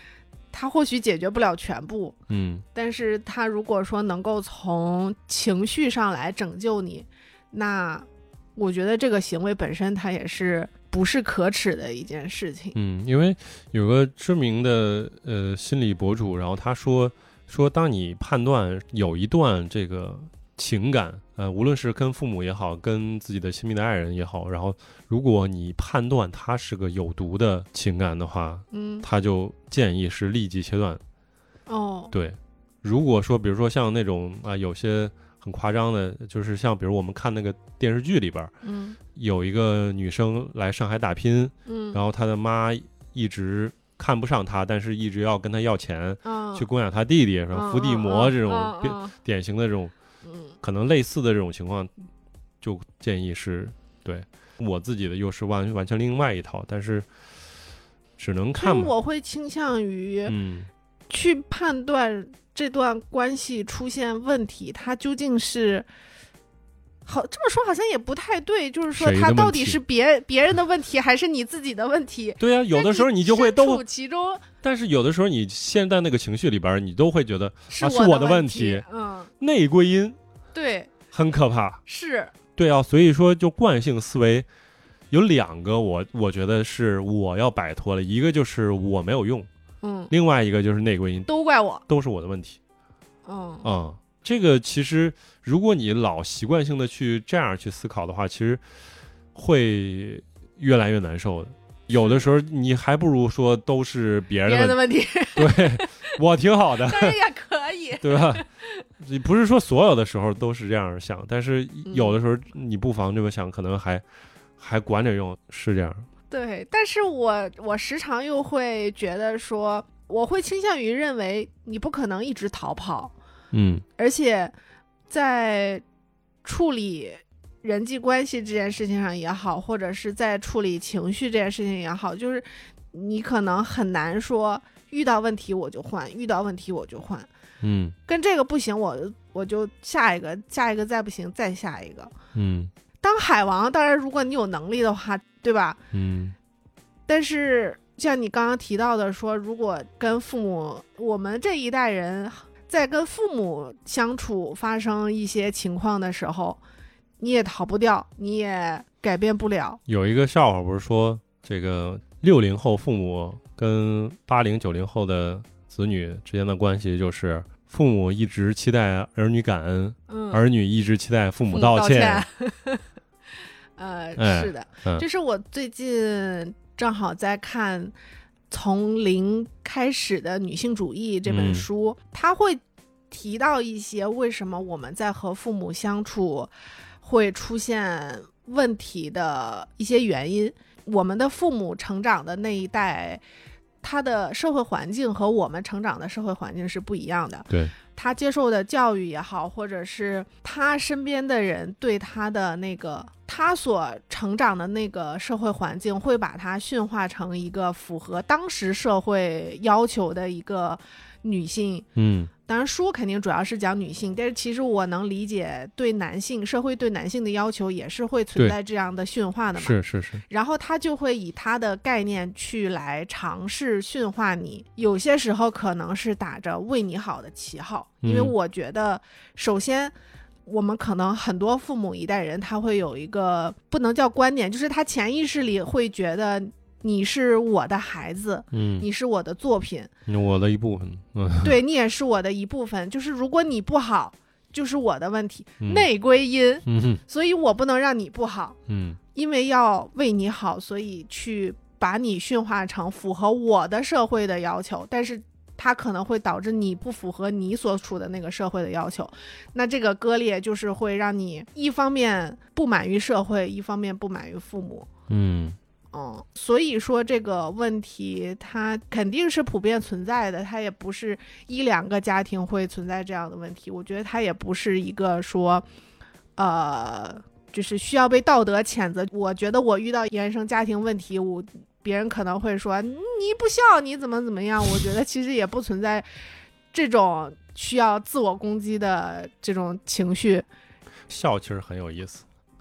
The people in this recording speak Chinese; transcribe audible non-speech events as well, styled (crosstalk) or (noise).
它或许解决不了全部，嗯但是它如果说能够从情绪上来拯救你，那我觉得这个行为本身它也是不是可耻的一件事情。嗯，因为有个知名的呃心理博主，然后他说说，当你判断有一段这个情感，呃，无论是跟父母也好，跟自己的亲密的爱人也好，然后如果你判断它是个有毒的情感的话，嗯，他就建议是立即切断。哦，对，如果说比如说像那种啊、有些很夸张的，就是像比如我们看那个电视剧里边儿嗯有一个女生来上海打拼，嗯，然后他的妈一直看不上他，但是一直要跟他要钱，嗯去供养他弟弟，然后嗯伏地嗯魔嗯这种嗯典嗯典型的这种嗯可能类似的这种情况，就建议是对我自己的又是完完全另外一套，但是只能所看以吧，我会倾向于嗯去判断这段关系出现问题，它究竟是好这么说好像也不太对，就是说谁的它问到底题是别别人的问题还是你自己的问题？对呀、有的时候你就会身都处，其中但是有的时候你陷在那个情绪里边儿，你都会觉得是啊我是我的问问题嗯，内归因对，很可怕，是对啊，所以说就惯性思维有两个我，我觉得是我要摆脱了，一个就是我没有用，嗯，另外一个就是内归因，都怪我，都是我的问题嗯啊、这个其实如果你老习惯性的去这样去思考的话，其实会越来越难受的。有的时候你还不如说都是别别人的人的 (laughs) 问问题，题，对我挺好的，但是也可以，对吧？ (laughs) 你不是说所有的时候都是这样想，但是嗯有的时候你不妨这么想，可能还还管着用，是这样。对，但是我我时常又会觉得说，我会倾向于认为你不可能一直逃跑，嗯而且在处理人际关系这件事情上也好，或者是在处理情绪这件事情也好，就是你可能很难说遇到问题我就换，遇到问题我就换，嗯跟这个不行我我就下一个，下一个再不行再下一个。嗯当海王，当然如果你有能力的话，对吧？嗯但是像你刚刚提到的说，如果跟父母，我们这一代人在跟父母相处发生一些情况的时候，你也逃不掉，你也改变不了。有一个笑话不是说这个六零后父母跟八零九零后的子女之间的关系就是。父母一直期待儿女感恩，嗯，儿女一直期待父父母母道道歉。 (laughs) 呃，哎是的，嗯这是我最近正好在看《从零开始的女性主义》这本嗯书，它会提到一些为什么我们在和父母相处会出现问题的一些原因。我们的父母成长的那一代，他的社会环境和我们成长的社会环境是不一样的。对，他接受的教育也好，或者是他身边的人对他的那个他所成长的那个社会环境，会把他驯化成一个符合当时社会要求的一个女性。嗯当然，书肯定主要是讲女性，但是其实我能理解，对男性社会对男性的要求也是会存对在这样的驯化的嘛。是是是，然后他就会以他的概念去来尝试驯化你，有些时候可能是打着为你好的旗号，因为嗯我觉得，首先。我们可能很多父母一代人，他会有一个不能叫观点，就是他潜意识里会觉得你是我的孩子，嗯，你是我的作品，我的一部分， (laughs) 嗯，对你也是我的一部分。就是如果你不好，就是我的问题，嗯内归因，嗯哼所以我不能让你不好。嗯因为要为你好，所以去把你驯化成符合我的社会的要求，但是它可能会导致你不符合你所处的那个社会的要求，那这个割裂就是会让你一方面不满于社会，一方面不满于父母。嗯嗯，所以说这个问题它肯定是普遍存在的，它也不是一两个家庭会存在这样的问题。我觉得它也不是一个说，呃，就是需要被道德谴责。我觉得我遇到原生家庭问题，我别人可能会说嗯你不孝，你怎么怎么样。我觉得其实也不存在这种需要自我攻击的这种情绪。笑其实很有意思。